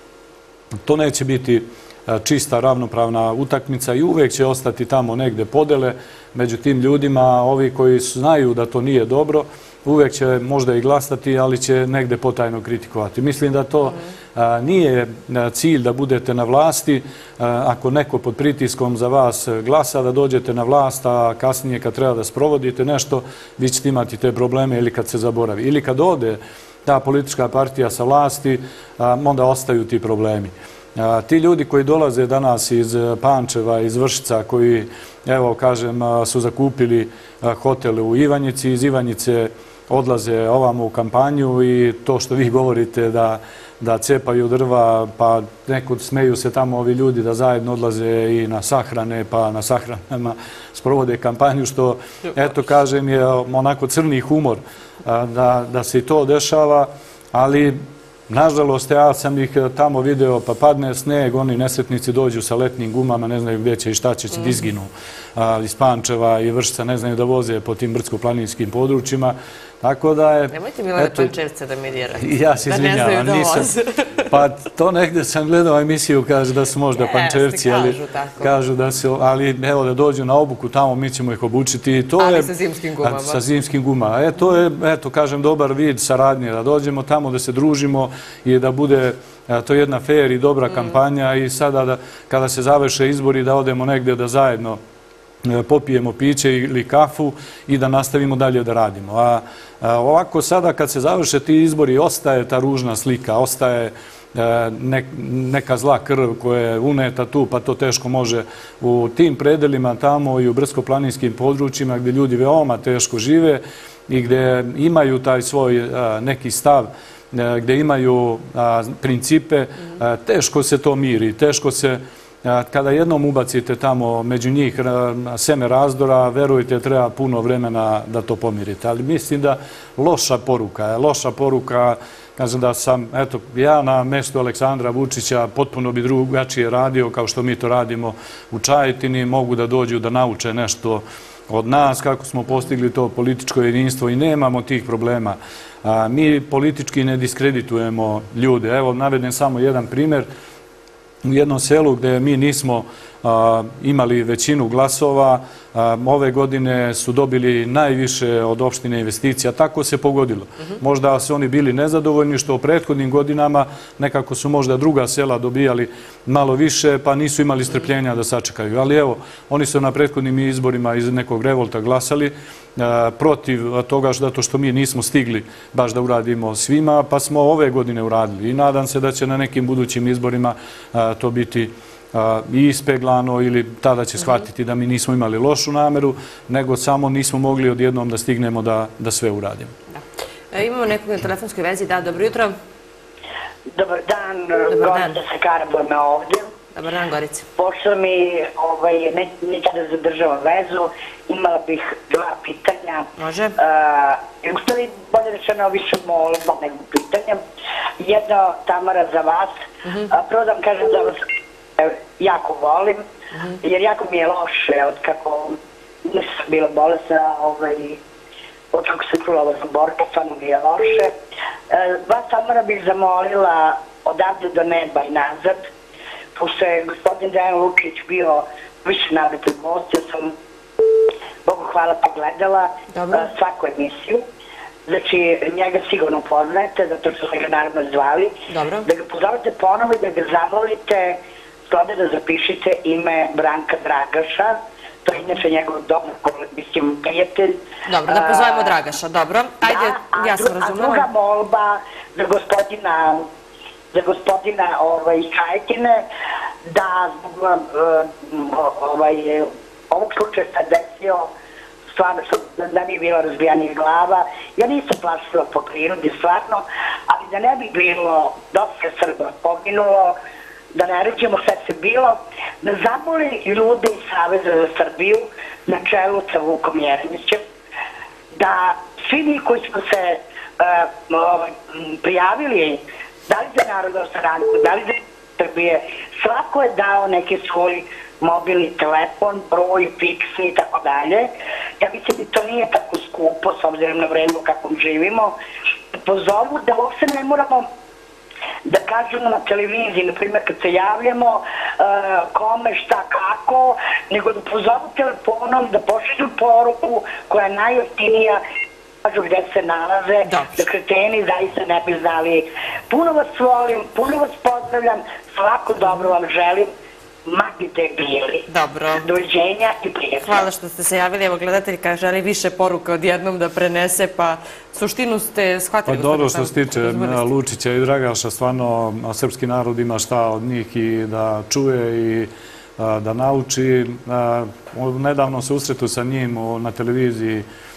To neće biti čista ravnopravna utakmica i uvek će ostati tamo negde podele među tim ljudima, ovi koji znaju da to nije dobro, uvek će možda i glasati, ali će negde potajno kritikovati. Mislim da to nije cilj da budete na vlasti. Ako neko pod pritiskom za vas glasa da dođete na vlast, a kasnije kad treba da sprovodite nešto, vi ćete imati te probleme ili kad se zaboravi. Ili kad ode ta politička partija sa vlasti, onda ostaju ti problemi. Ti ljudi koji dolaze danas iz Pančeva, iz Vršica, koji, evo, kažem, su zakupili hotele u Ivanjici, iz Ivanjice odlaze ovamo u kampanju i to što vi govorite da da cepaju drva, pa nekud smeju se tamo ovi ljudi da zajedno odlaze i na sahrane, pa na sahranama sprovode kampanju, što, eto, kažem, je onako crni humor da se i to dešava, ali Nažalost, ja sam ih tamo video, pa padne sneg, oni nesretnici dođu sa letnim gumama, ne znaju gdje će i šta će, će iz Pančeva i Vršca, ne znaju da voze po tim brdsko-planinskim područjima. Tako da je... Nemojte mi lede Pančevce da mi dirate. Ja se izvinjavam, nisam. Pa to negde sam gledao emisiju, kaže da su možda Pančevci, ali kažu da su, ali evo da dođu na obuku tamo, mi ćemo ih obučiti. Ali sa zimskim gumama. Sa zimskim gumama. E, to je, eto, kažem, dobar vid saradnje, da dođemo tamo, da se družimo i da bude to jedna fair i dobra mm. kampanja i sada kada se završe izbori da odemo negde da zajedno E, E, popijemo piće ili kafu i da nastavimo dalje da radimo. A ovako sada kad se završe ti izbori, ostaje ta ružna slika, ostaje e, neka zla krv koja je uneta tu, pa to teško može u tim predelima tamo i u brskoplaninskim područjima gdje ljudi veoma teško žive i gdje imaju taj svoj e, neki stav, gdje imaju principe, teško se to miri, teško se kada jednom ubacite tamo među njih seme razdora, verujte, treba puno vremena da to pomirite. Ali mislim da loša poruka je, loša poruka, kažem da sam, eto, ja na mestu Aleksandra Vučića potpuno bi drugačije radio, kao što mi to radimo u Čajetini, mogu da dođu da nauče nešto od nas, kako smo postigli to političko jedinstvo i nemamo tih problema. Mi politički ne diskreditujemo ljude. Evo, navedem samo jedan primjer u jednom selu gdje mi nismo imali većinu glasova, ove godine su dobili najviše od opštine investicija. Tako se pogodilo. Možda su oni bili nezadovoljni što u prethodnim godinama nekako su možda druga sela dobijali malo više, pa nisu imali strpljenja da sačekaju. Ali evo, oni su na prethodnim izborima iz nekog revolta glasali protiv toga što mi nismo stigli baš da uradimo svima, pa smo ove godine uradili. I nadam se da će na nekim budućim izborima to biti i ispeglano ili tada će shvatiti da mi nismo imali lošu nameru, nego samo nismo mogli odjednom da stignemo da sve uradimo. E, imamo nekog na telefonskoj vezi. Da, dobro jutro. Dobar dan, Gorica sa Karabona ovdje. Dobar dan, Gorica. Pošto mi ovaj, neće da zadržava vezu, imala bih dva pitanja. Može. U stvari, bolje rečeno, više molba nego pitanja. Jedno, Tamara, za vas. Mhm. Prvo da vam kažem da vas jako volim, jer jako mi je loše od kako nisam bila bolesna, ovaj, od kako se čula ovo sam borka, stvarno mi je loše. E, vas Samara bih zamolila odavde do neba i nazad, pošto je gospodin Dejan Lukić bio više navete gost, ja sam Bogu hvala pogledala Dobro. E, svaku emisiju. Znači, njega sigurno poznajete, zato što ste ga naravno zvali. Dobro. Da ga pozovete ponovo i da ga zamolite tome da zapišite ime Branka Dragaša, to je inače njegov dobro, mislim, prijatelj. Dobro, da pozovemo Dragaša, dobro. Ajde, ja sam razumela. A druga molba za gospodina za gospodina ovaj, Kajtine, da ovaj, ovog slučaja se desio stvarno što da nije bilo razbijanih glava. Ja nisam plašila po prirodi, stvarno, ali da ne bi bilo dosta Srba poginulo, da ne rećemo sve se bilo, da zamoli ljude iz Saveza za Srbiju na čelu sa Vukom Jeremićem, da svi mi koji smo se uh, prijavili, da li za narodnu stranku, da li za Srbije, svako je dao neki svoj mobilni telefon, broj, fiksni i tako dalje. Ja mislim da to nije tako skupo s obzirom na vremenu kakvom živimo, pozovu da uopšte ne moramo da kažemo na televiziji, na primjer kad se javljamo uh, kome, šta, kako, nego da pozovu telefonom, da pošlju poruku koja je najostinija kažu gdje se nalaze, Da. da kreteni zaista ne bi znali. Puno vas volim, puno vas pozdravljam, svako dobro vam želim, ma gde bili. Dobro. Doviđenja i prijatelja. Hvala što ste se javili. Evo, gledateljka želi više poruka odjednom da prenese, pa suštinu ste Pa shvatili. dobro što se tiče. Lučića i Dragaša, stvarno srpski narod ima šta od njih i da čuje i a, da nauči. A, Nedavno se usretu sa njim u- na televiziji